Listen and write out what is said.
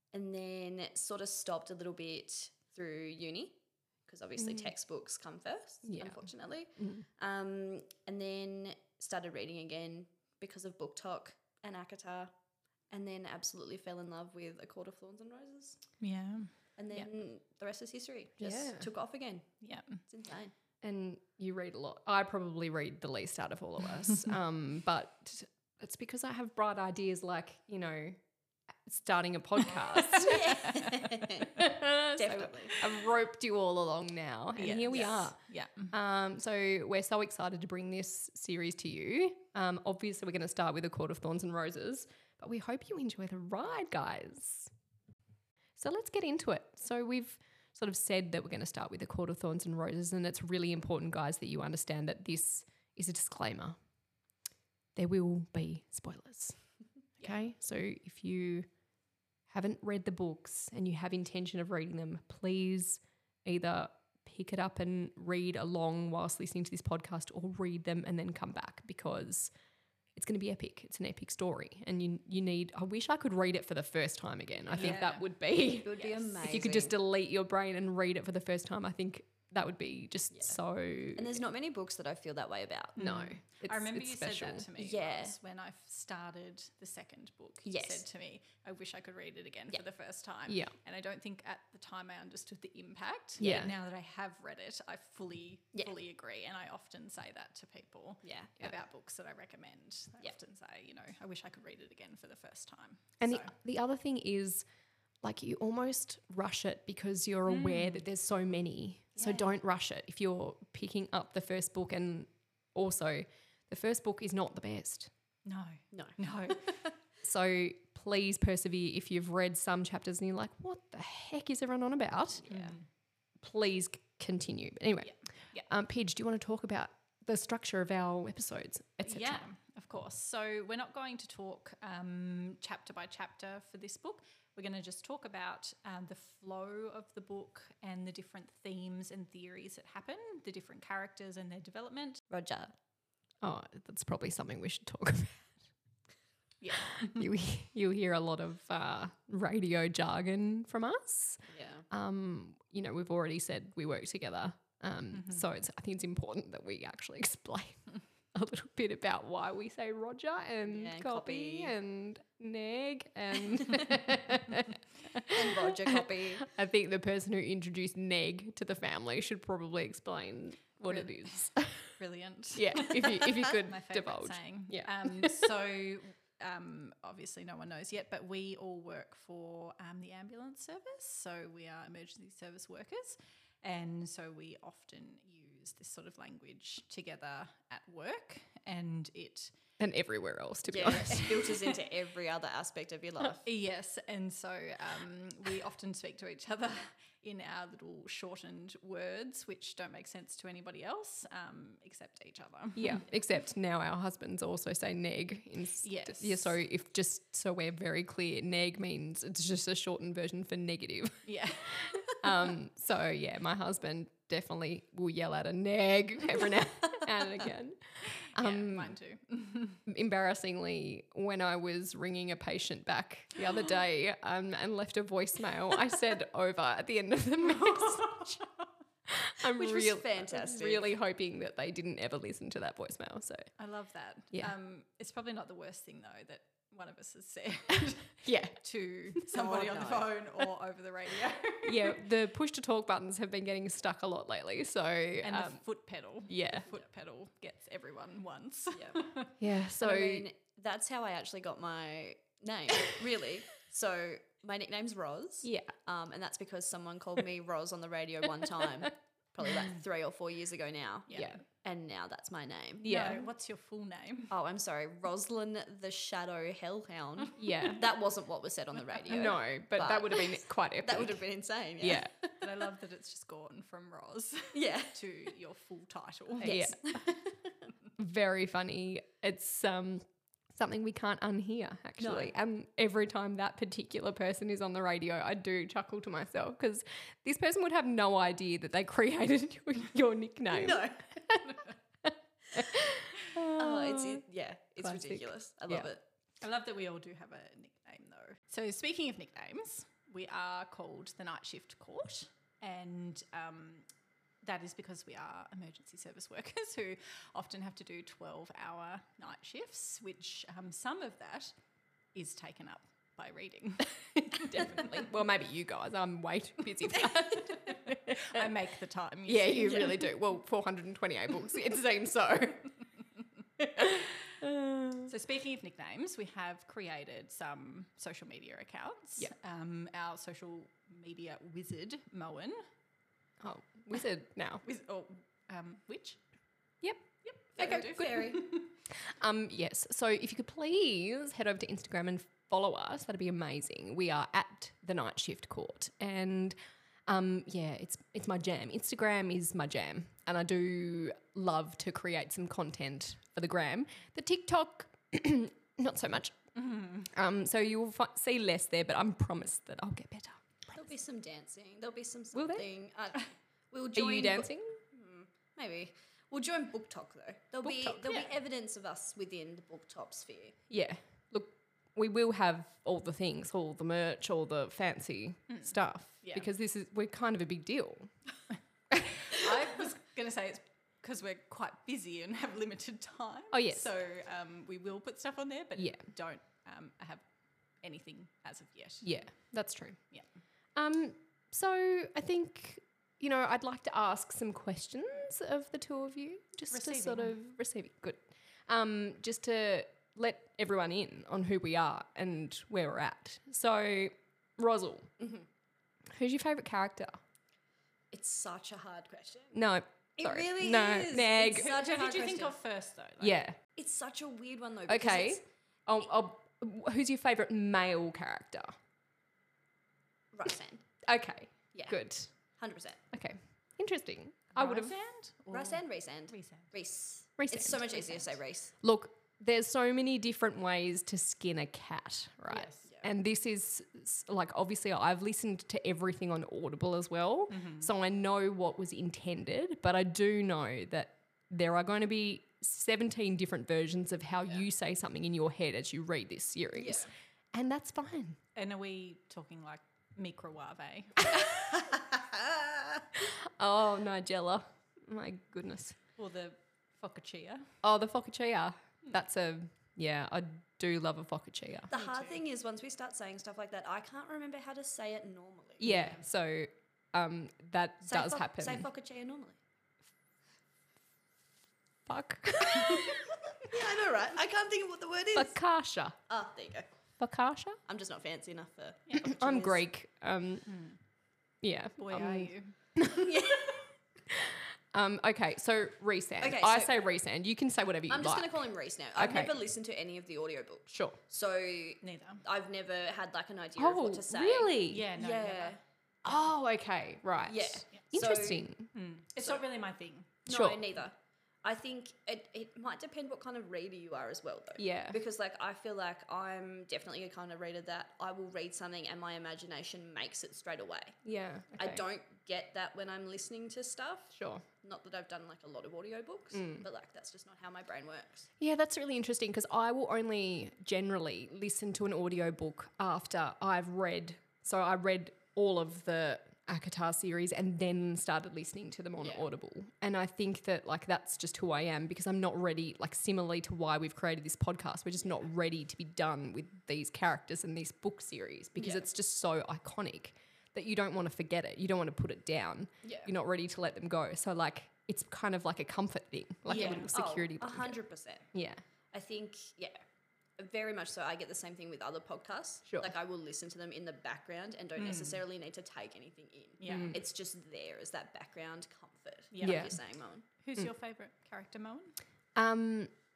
and then sort of stopped a little bit through uni Mm. because obviously textbooks come first, Yeah. unfortunately. Um, and then started reading again because of Book Talk and Akata, and then absolutely fell in love with A Court of Thorns and Roses. Yeah. And then Yeah. the rest is history. Just Yeah. took off again. Yeah. It's insane. And you read a lot. I probably read the least out of all of us. um, but it's because I have bright ideas like, you know, starting a podcast. So Definitely. I've roped you all along now. And here we Yes. are. Yeah. Um, so we're so excited to bring this series to you. Um, obviously, we're going to start with a court of thorns and roses, but we hope you enjoy the ride, guys. So let's get into it. So we've sort of said that we're going to start with a court of thorns and roses, and it's really important, guys, that you understand that this is a disclaimer. There will be spoilers. Okay, so if you haven't read the books and you have intention of reading them, please either pick it up and read along whilst listening to this podcast or read them and then come back because it's going to be epic. It's an epic story and you you need I wish I could read it for the first time again. I think that would be It would be Yes. amazing. if you could just delete your brain and read it for the first time. I think that would be just so And there's not many books that I feel that way about. no. It's, I remember it's you special. said that to me. Yeah. Ross, when I started the second book, you Yes. said to me, "I wish I could read it again for the first time." Yeah. And I don't think at the time I understood the impact. Yeah. But now that I have read it, I fully, Yeah. fully agree, and I often say that to people. Yeah. About books that I recommend, I often say, you know, I wish I could read it again for the first time. And so, the, the other thing is, like, you almost rush it because you're Hmm. aware that there's so many. So don't rush it if you're picking up the first book. And also, the first book is not the best. no, No. no, So please persevere if you've read some chapters and you're like, what the heck is everyone on about? Yeah. Please c- continue. But anyway, Yeah. Um, Pidge, do you want to talk about the structure of our episodes, etc.? Yeah, of course. So we're not going to talk um, chapter by chapter for this book. We're going to just talk about um, the flow of the book and the different themes and theories that happen, the different characters and their development. Roger. Oh, that's probably something we should talk about. Yeah. you you hear a lot of uh, radio jargon from us. Yeah. Um, you know, we've already said we work together, um, Mm-hmm. so it's, I think it's important that we actually explain a little bit about why we say Roger and, Yeah, and copy, copy. and neg and. And Roger copy. I think the person who introduced neg to the family should probably explain what it is. Brilliant. yeah, if you if you could My favorite divulge. saying. Yeah. Um, so. Um, obviously, no one knows yet, but we all work for um, the ambulance service. So we are emergency service workers. And so we often use this sort of language together at work. And it and everywhere else, to be Yeah. honest. It filters into every other aspect of your life. Yes, and so um, we often speak to each other in our little shortened words, which don't make sense to anybody else um, except each other. Yeah, except now our husbands also say neg. Inst- Yeah, Yes. so if just so we're very clear, neg means it's just a shortened version for negative. Yeah, Um, so yeah, my husband definitely will yell out a neg every now and again. yeah Um, mine too. Embarrassingly, when I was ringing a patient back the other day um, and left a voicemail, I said over at the end of the message. I'm Which was real- fantastic. Really hoping that they didn't ever listen to that voicemail. So I love that. Yeah. Um, it's probably not the worst thing though that one of us has said yeah, to somebody Oh, on the no. phone or over the radio. yeah, the push to talk buttons have been getting stuck a lot lately. So And um, the foot pedal. yeah, The foot pedal gets everyone once. Yeah. yeah. So I mean, that's how I actually got my name, really. So my nickname's Roz. yeah, Um, and that's because someone called me Roz on the radio one time, probably like three or four years ago now. yeah, And now that's my name. yeah, No, what's your full name? Oh, I'm sorry, Roslyn the Shadow Hellhound. yeah. That wasn't what was said on the radio. no, but, but- that would have been quite epic. That would have been insane. yeah, But I love that it's just gone from Roz Yeah. to your full title. Yes. Yeah. very funny. It's um something we can't unhear actually. And every time that particular person is on the radio, I do chuckle to myself because this person would have no idea that they created your, your nickname. No. Oh, it's, Ah. it, yeah, it's Classic. ridiculous. I love Yeah. it. I love that we all do have a nickname though. So speaking of nicknames, we are called the Night Shift Court, and um, that is because we are emergency service workers who often have to do 12 hour night shifts, which um, some of that is taken up by reading. Definitely. well, maybe you guys. I'm way too busy for that. I make the time. you yeah, see. you really do. Well, 428 books. It seems so. Oh, So, speaking of nicknames, we have created some social media accounts. Yeah. Um, our social media wizard, Moen, Oh, wizard now. wiz- or, um, which? Yep. Yep. Okay, good. Um, yes. So if you could please head over to Instagram and follow us, that'd be amazing. We are at the Night Shift Court, and um, yeah, it's it's my jam. Instagram is my jam, and I do love to create some content for the gram. The TikTok, not so much. Um, so you will fi- see less there, but I'm promised that I'll get better. There'll be some dancing. There'll be some Will there? something. I don't know. we'll Are join you book- dancing? maybe. We'll join book talk though. There'll Book be talk, there'll yeah. be evidence of us within the book top sphere. Yeah. Look, we will have all the things, all the merch, all the fancy stuff, Yeah. because this is we're kind of a big deal. I was going to say it's because we're quite busy and have limited time. Oh, yes. So, um, we will put stuff on there, but Yeah. don't um, have anything as of yet. Yeah, that's true. Yeah. Um, so I think you know I'd like to ask some questions of the two of you, just to sort of Receiving. receive good, um, just to let everyone in on who we are and where we're at. So, Rosal, Mm-hmm. who's your favourite character? It's such a hard question. No, It sorry, really no, is. Neg. It's such a Who hard did you question. think of first, though? Like, yeah, It's such a weird one though. because okay. it's- I'll, I'll, who's your favourite male character? Ryzan. Okay, Yeah. good. Hundred percent. Okay, interesting. I would have Rysand or- Ryzan, Rysand. Rysand. Reese. Reese It's so End. much easier to say race. Look, there's so many different ways to skin a cat, right? Yes. And this is s- like obviously I've listened to everything on Audible as well, so I know what was intended, but I do know that there are going to be 17 different versions of how you say something in your head as you read this series. And that's fine. And are we talking like microwave? Oh, Nigella. My goodness. or the focaccia? Oh, the focaccia. That's a yeah, I do love a focaccia. The hard thing is once we start saying stuff like that, I can't remember how to say it normally. Yeah, so um, that Say does fo- happen. Say focaccia normally. Fuck. Yeah, I know, right? I can't think of what the word is. Fakasha. Ah, there you go. Fakasha? I'm just not fancy enough for. I'm focaccias. Greek. Um, Yeah. Boy, um, are you? Yeah. Um, okay, so resend. Okay, I so- say resend. You can say whatever you I'm just like. going to call him Reese now. I've Okay. never listened to any of the audiobooks. Sure. So Neither. I've never had like an idea of Oh, what to say. really? Yeah, no, yeah. never. Oh, okay. Right. Yeah. So- Interesting. Hmm. It's not really my thing. No, Sure. neither. I think it, it might depend what kind of reader you are as well, though. Yeah. Because, like, I feel like I'm definitely a kind of reader that I will read something and my imagination makes it straight away. yeah. I okay. don't get that when I'm listening to stuff. Sure. Not that I've done like a lot of audiobooks, Mm. but like that's just not how my brain works. Yeah, that's really interesting because I will only generally listen to an audiobook after I've read. So I read all of the Akatar series and then started listening to them on Yeah. Audible. And I think that like that's just who I am because I'm not ready like similarly to why we've created this podcast. We're just not ready to be done with these characters and this book series because Yeah. it's just so iconic that you don't want to forget it. You don't want to put it down. Yeah. You're not ready to let them go. So like it's kind of like a comfort thing, like Yeah. a little security Oh, A blanket. hundred percent. Yeah. I think, yeah, very much so. I get the same thing with other podcasts. Sure. Like I will listen to them in the background and don't necessarily need to take anything in. Yeah. Mm. It's just there as that background comfort. Yeah. Like Yeah. you're saying, Moen. Who's Mm. your favourite character, Moen? Um,